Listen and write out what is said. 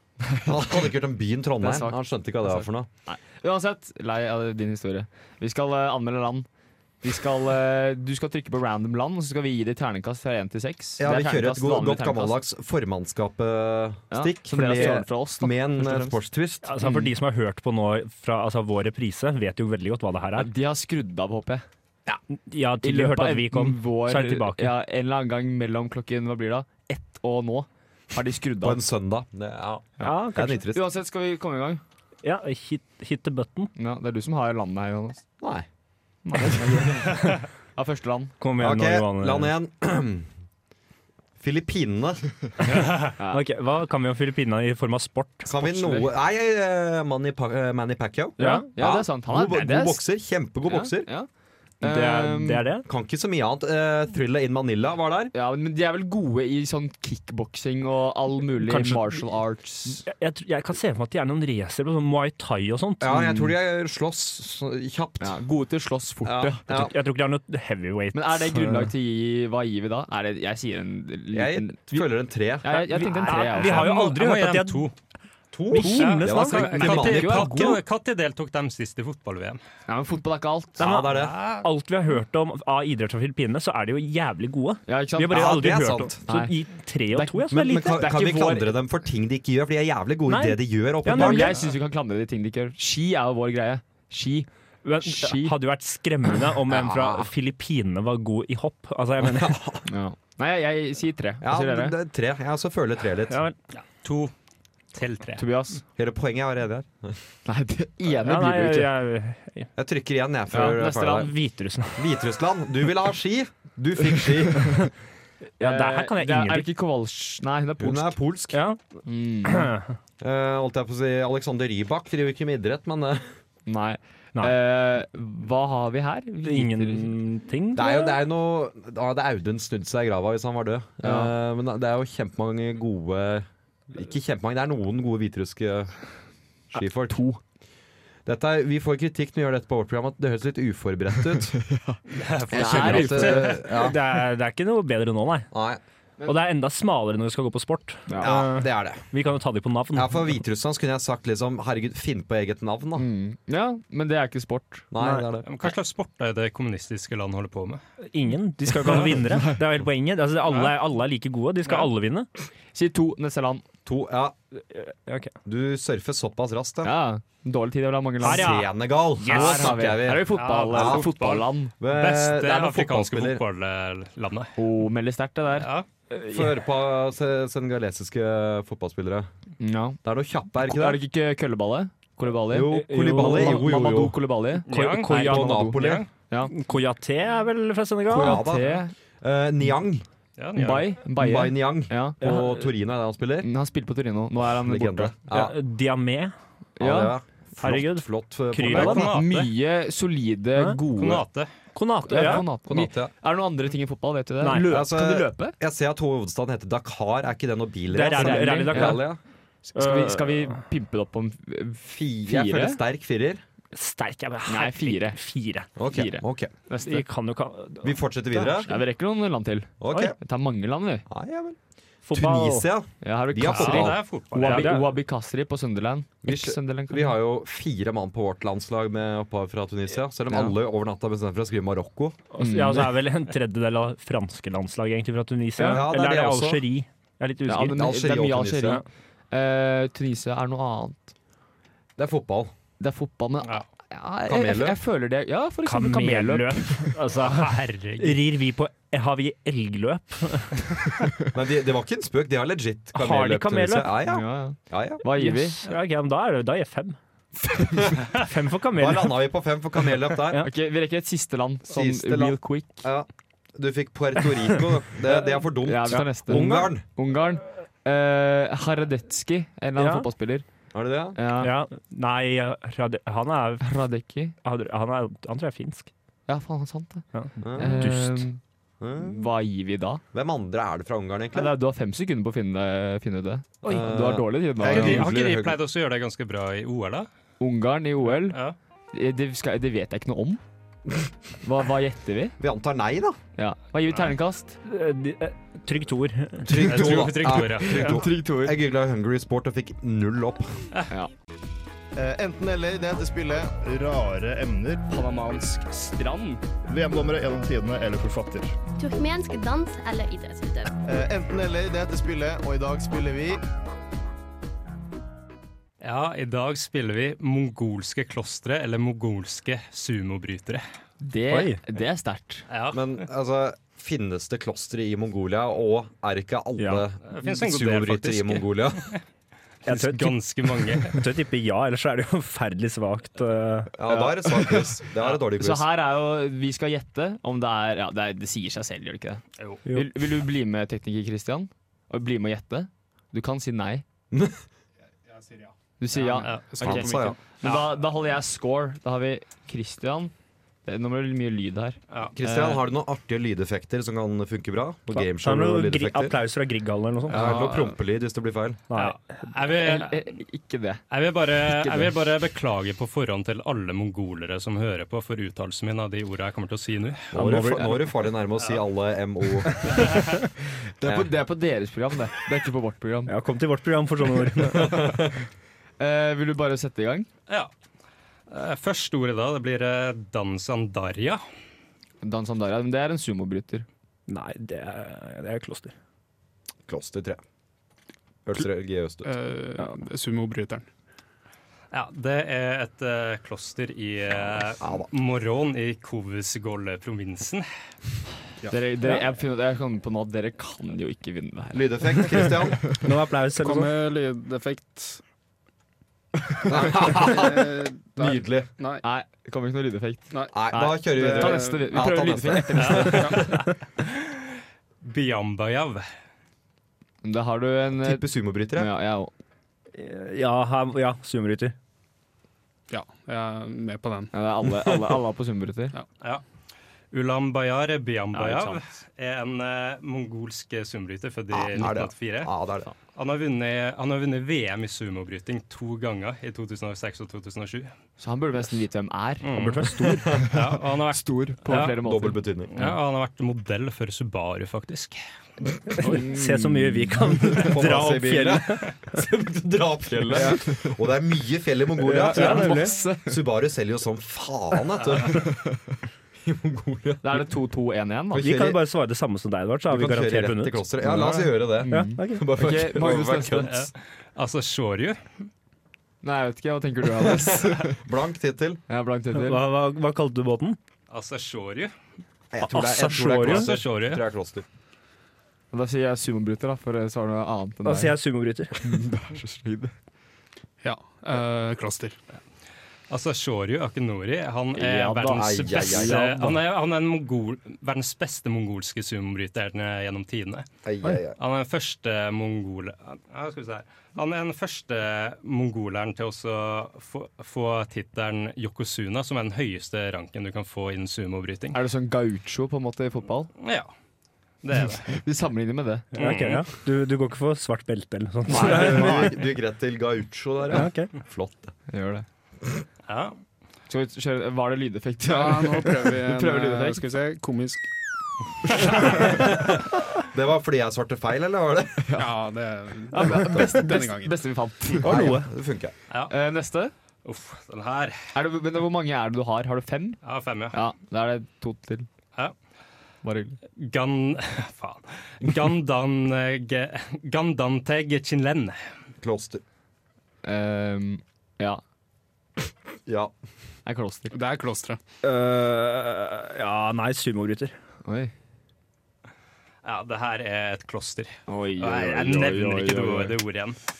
Han hadde ikke hørt om byen Det er Trondheim. svakt. Han skjønte ikke hva det Det var er for noe. Uansett, lei av din historie. Vi skal eh, anmelde land. Vi skal, eh, du skal trykke på random land, og så skal vi gi det terningkast fra én til seks. Ja, Det vi er kjører et terningkast, godt, vanlig godt terningkast. gammeldags Ja, formannskapsstikk. som dere har stjålet fra oss, da. med en først og eh, fremst. sportstvist. Altså, for de som har hørt på nå fra altså, vår reprise, vet jo veldig godt hva det her Ja, er. de har skrudd av, håper jeg. Ja, til de hørte at vi kom, så er de tilbake. Ja, En eller annen gang mellom klokken hva blir det, da? ett og nå har de skrudd På av. en søndag. Det, ja, Ja, det er kanskje. litt trist. Uansett, skal vi komme i gang? Ja, hit, hit the button. Ja, Det er du som har landet her, Jonas. Nei. Av første land. Kom igjen Ok, nå, Johan. land igjen. Filippinene. Ok, Hva kan vi om Filippinene i form av sport? Kan vi noe Nei, eh, Manny, pa eh, Manny Pacquiao. Ja, ja, det er sant. Han er god, god badass. bokser. Kjempegod bokser. Ja, Det er ehm, det? Er det? Kan ikke så mye annet. Eh, Thriller in Manila var der. Ja, men de er vel gode i sånn kickboksing og all mulig Kanskje- martial arts. Jeg, jeg, tror- jeg kan se for meg at de er noen racer på sånn Muay Thai og sånt. Ja, jeg tror de slåss så- kjapt. Ja, gode til å slåss fort, Ja, ja. ja. Jeg tror ikke de har noe heavyweight. Men er det grunnlag til å gi Hva gir vi da? Er det, jeg sier en liten Jeg føler en tre. Ja, jeg, jeg tenkte en tre, altså. Nei, jeg vi også. har jo Jeg må- aldri jeg må hørt at gi de dem har to. To? Mikkel, Det var snakk om- ikke vanlig. Mikkel, Pakke- god. Når deltok de sist i fotball-VM? Ja, men fotball er ikke alt. Nei, Ja, men det er det. Alt vi har hørt om av idretter fra Filippinene, så er de jo jævlig gode. Ja, ikke Vi har sant? bare Ja, aldri det er hørt sant. om Så Nei. i tre og Det er- to, ja, Men, så det er men lite. kan, Det er kan vi ikke vår- klandre dem for ting de ikke gjør? For de er jævlig gode Nei. i det de gjør, Ja, Men åpenbart. jeg syns vi kan klandre de ting de ikke gjør. Ski er jo vår greie. Ski. Men Ski. det hadde jo vært skremmende om en fra Ja. Filippinene var god i hopp. Altså, jeg mener Nei, jeg, jeg sier tre. Hva Ja, sier dere? det er tre. Jeg også føler tre litt. ja, vel. To til tre. Tobias? Hele poenget er allerede her. Nei, det ene ja, nei, blir det jo ikke. jeg, jeg, Jeg trykker igjen, jeg, Ja, før jeg er neste ferdig land. der. Hviterussland. Hviterussland, du ville ha ski. Du fikk ski. Ja, det her kan jeg Eh, Det er- ingenting. Er det ikke Kowalsj... Nei, hun er Hun polsk. er polsk. Ja. Mm. Eh, holdt jeg på å si Alexander Rybak driver ikke med idrett, men eh, Nei. Nei. Eh, hva har vi her? Hviteruss- Ingenting? det er jo det er noe Da hadde Audun snudd seg i grava hvis han var død. Eh, men det er jo kjempemange gode Ikke kjempemange, det er noen gode hviterussiske skifolk. To. Dette er, vi får kritikk når vi gjør dette på vårt program, at det høres litt uforberedt ut. Jeg kjenner at, eh, ja, Det er, det er ikke noe bedre nå, nei. nei, Og det er enda smalere når vi skal gå på sport. ja, det er det. Vi kan jo ta de på navn. Ja, For Hviterussland så kunne jeg sagt liksom Herregud, finn på eget navn, da. Mm. Ja, men det er ikke sport. Nei, det er det. Men Hva slags sport er det kommunistiske land holder på med? Ingen. De skal jo ikke alle vinnere. Det er jo hele poenget. Altså, alle, er, alle er like gode. De skal alle vinne. Si to neste land. To, ja, Ja, ok. Du surfer såpass raskt, ja. Ja, Dårlig tid, det er mange land. Her, ja. Senegal! Nå Her har vi. snakker Her er vi. vi fotball, Ja, eller fotballand. Ved- Beste Eh, det er noen eh, afrikanske fotballspiller. fotballandet. Oh, melder sterkt, det der. Ja. Få høre på se- senegalesiske fotballspillere. Ja. Det er noe kjappe, er Er ikke det? det ikke Køllebale? Kolibali? Jo, Kolibali. Jo, jo, Mamadou jo. Kolibali. Niang? Ko- På Nei, Koyan- Napoli. Niang. Koyate er vel fra Senegal? Koyate. Ja, da. T. Eh, Niang. Ja, Niang. Mbai. Bai Mbaye. Niang. Ja. Og Torino er det han spiller. Han spilte på Torino. Nå er han Legende. borte. Ja, Ja, Diamé. ja, det Ja. er. Herregud. Flott, flott eh, Kryl. fotball, da. Konate. Mye solide, Hæ? gode Konate. Konate. Ja, Ja. Konate. Konate, ja. Er det noen andre ting i fotball? Vet du det? Nei. Løp. Altså, kan du løpe? Jeg ser at hovedstaden heter Dakar. Er ikke det noe Det er bilrace? Rally- Rally- Rally Dakar. Rally, ja. Skal vi, skal vi øh, pimpe det opp om Fire? Jeg føler sterk firer. Sterk. Jeg, Nei, fire. Fire. Ok, Fire. ok. neste? Vi kan jo ka- Vi fortsetter videre. Ja, vi rekker noen land til. Ok. Vi tar mange land, vi. Ja, ja vel. Fotball. Tunisia. Ja, her har vi De har Ja, Kasri. fotball. det er fotball. Wabi, Ja, det- Wabi Kasri på Sunderland. Vi Ex- Sunderland Vi kanskje. har jo fire mann på vårt landslag med opphav fra Tunisia. Selv om Ja. alle over natta bestemte seg for å skrive Marokko. Og så- Ja, og så er vel en tredjedel av franske landslag egentlig fra Tunisia. Mm. Ja, det er Eller er det det også. Algerie? Jeg er litt ja, usikker. men, Algerie Det er mye og Tunisia. Algerie. Eh, Tunisia er noe annet. Det er fotball. Det er fotball, men ja. jeg, jeg, Kamelløp. jeg føler det Ja, for eksempel kamelløp. Kamelløp. Altså, Herregud. rir vi på Har vi elgløp? Nei, det, det var ikke en spøk. De har legit Har de kamelløp. kamelløp? Tunisia. Ja, Ja, ja. ja. ja, ja. Hva gir vi? Yes. Ja, ok, men da er det da gir jeg fem. fem for Da kamelløp. landa vi på fem for kamelløp der. Ok, Vi rekker et siste land, sånn Siste real land. quick. Ja. Du fikk Puerto Rico. Det, det er for dumt. Ja, vi tar neste. Ungarn. Ungarn. Eh, Haradetski, en eller annen Ja. fotballspiller. Er det det? Ja. Ja, nei, Rade- han er, Radecki. han er, han tror jeg er finsk. Ja, faen, sant det. Ja. Eh, Dust. hva gir vi da? Hvem andre er det fra Ungarn, Ja, egentlig? det er- du har fem sekunder på å finne, finne ut det. Oi. Du har dårlig tid nå. Har ikke de- Ja, har ikke de hyggelig. pleid også å gjøre det ganske bra i OL, da? Ungarn i OL, Ja. eh, det, skal, det vet jeg ikke noe om. Hva, hva gjetter vi? Vi antar nei, da. Ja. Hva gir vi terningkast? Eh, de- eh, Trygg Tor. Trygg Jeg to, tror da. Trygg Tor, ja. trygg to. Jeg googla Hungary Sport og fikk null opp. Eh, enten eller, det heter spillet Rare emner. Panamansk strand. VM-dommere gjennom tidene eller forfatter. Turkmensk dans eller idrettsutøver. Eh, enten eller, det heter spillet, og i dag spiller vi ja, i dag spiller vi mongolske klostre eller mongolske sumobrytere. Det, det er sterkt. Ja, Men altså Finnes det klostre i Mongolia, og er ikke alle Ja. Det finnes en god del, sumobrytere i faktisk. Mongolia? Jeg det tør er ganske mange. jeg tør tippe ja, ellers så er det jo forferdelig svakt. eh. Ja, da er det svak quiz. Det er et dårlig Så quiz. her er jo Vi skal gjette om det er Ja, det, er, det sier seg selv, gjør det ikke det? Jo. Vil, vil du bli med, tekniker Christian? Og bli med og gjette? Du kan si nei. Du sier ja. Ja, Han Ok. sa ja. Men da, da holder jeg score. Da har vi Christian. Det, nå blir det mye lyd her. Kristian, har du noen artige lydeffekter som kan funke bra? Noen Eh. Er det gameshow noe og gri- lydeffekter? applaus fra Grieghallen eller noe sånt? Ja, eller noe prompelyd hvis det blir feil. Nei. Jeg vil, Eh, eh, Ikke det. jeg, vil bare, Ikke jeg vil bare beklage på forhånd til alle mongolere som hører på, for uttalelsen min av de ordene jeg kommer til å si nå. Nå er du fa- nå er du farlig nærme å si alle MO. Det er, på, det er på deres program, det. Det er ikke på vårt program. Ja, kom til vårt program for sånne ord. Eh, vil du bare sette i gang? Ja. Eh, Første ordet da, det blir eh, dansandaria. Dan Sandaria, men det er en sumobryter. Nei, det er, det er kloster. Kloster 3. Hørtes religiøst ut. Eh, Sumobryteren. Ja, det er et eh, kloster i eh, da. Moron i Kovsgol-provinsen. Dere, dere, jeg, finner, jeg kan på nå at dere kan jo ikke vinne det her. Lydeffekt, Christian. Nå er applaus. eller Kom noe sånt. med lydeffekt. Eh, nei. Nydelig. Nei. Nei, det kommer ikke noe lydeffekt. Nei, da kjører vi Det- Ta videre. neste. Vi Ja, ta prøver neste. lydeffekt etter neste. Biambayav. Da har du en eh, Type sumobrytere. ja, jeg òg. Ja, her- ja sumrytter. Ja, jeg er med på den. Ja, det er alle, alle, alle er på sumobryter. Ulambayar Ja, Biambayav ikke er en eh, mongolsk sumbryter født i Ja, er det. 1984. Ja, det er det. Han har, vunnet, han har vunnet VM i sumobryting to ganger, i 2006 og 2007. Så han burde nesten vite hvem er. Han burde vært stor. ja, og han, har vært, Stor på Ja, flere måter. Dobbel betydning. ja, og han har vært modell for Subaru, faktisk. Se så mye vi kan På dra opp massebilen. fjellet. Dra opp fjellet. Og det er mye fjell i Mongolia. Ja, ja, nemlig. Masse. Subaru selger jo som faen, vet du. I Mongolia. Da er det 2-2-1-1, da. Vi Vi kan kjører- jo bare svare det samme som deg, Edvard, så har vi vi kan kjøre garantert rett til vunnet. klosteret. Ja, la oss gjøre det. Ja, ok. Bare for- Ok, Magnus neste. Ja. Altså Shoryu. Nei, jeg vet ikke. Hva tenker du, Alex? Blank tittel. Jeg har blank tittel. Hva, hva, hva kalte du båten? Altså Shoryu. Jeg tror det er, jeg tror det er Asashoryu? Altså kloster. Jeg tror Shoryu. det er kloster. Da sier jeg sumobryter, da, for å svare noe annet enn Da deg. sier Altså, jeg sumobryter. Ja. eh, kloster. Altså Shoryu Akinori. Han er, Ja da, verdens, ei, ei, ei, beste, ja da. han er, han er en mongol, verdens beste mongolske sumobryteren gjennom tidene. Ei, ei, ei. Han er den første mongol... Ja, skal vi se her. Han er den første mongoleren til også å få, få tittelen yokosuna, som er den høyeste ranken du kan få innen sumobryting. Er det sånn gaucho på en måte i fotball? Ja, det er det. Vi sammenligner med det. Ja, ok, ja. Du, du går ikke for svart belte eller noe sånt? Nei, nei, du gikk rett til gaucho der, Ja, ja. ok. Flott. det. Gjør det. Ja. Skal vi kjøre, var det lydeffekt? ja, nå prøver vi en prøver eh, lydeffekt. skal vi se, komisk Det var fordi jeg svarte feil, eller var det? Ja, det Ja, men beste, Denne beste, gangen. beste vi fant. Nei, ja, det funker. Eh, neste. Uff, den her. Er det, men hvor mange er det du har? Har du fem? Ja, fem, ja. Ja, da er det to til. Ja. Bare hyggelig. Gan... Faen. Gandan... ge- Gandanteg Chinlen. Kloster. Ehm, ja. Ja. Det er kloster. Det er klosteret. Øh, ja, nei, sumobryter. Oi. Ja, det her er et kloster. Oi, Ah. Og jeg, jeg nevner ikke det ordet- det ordet igjen.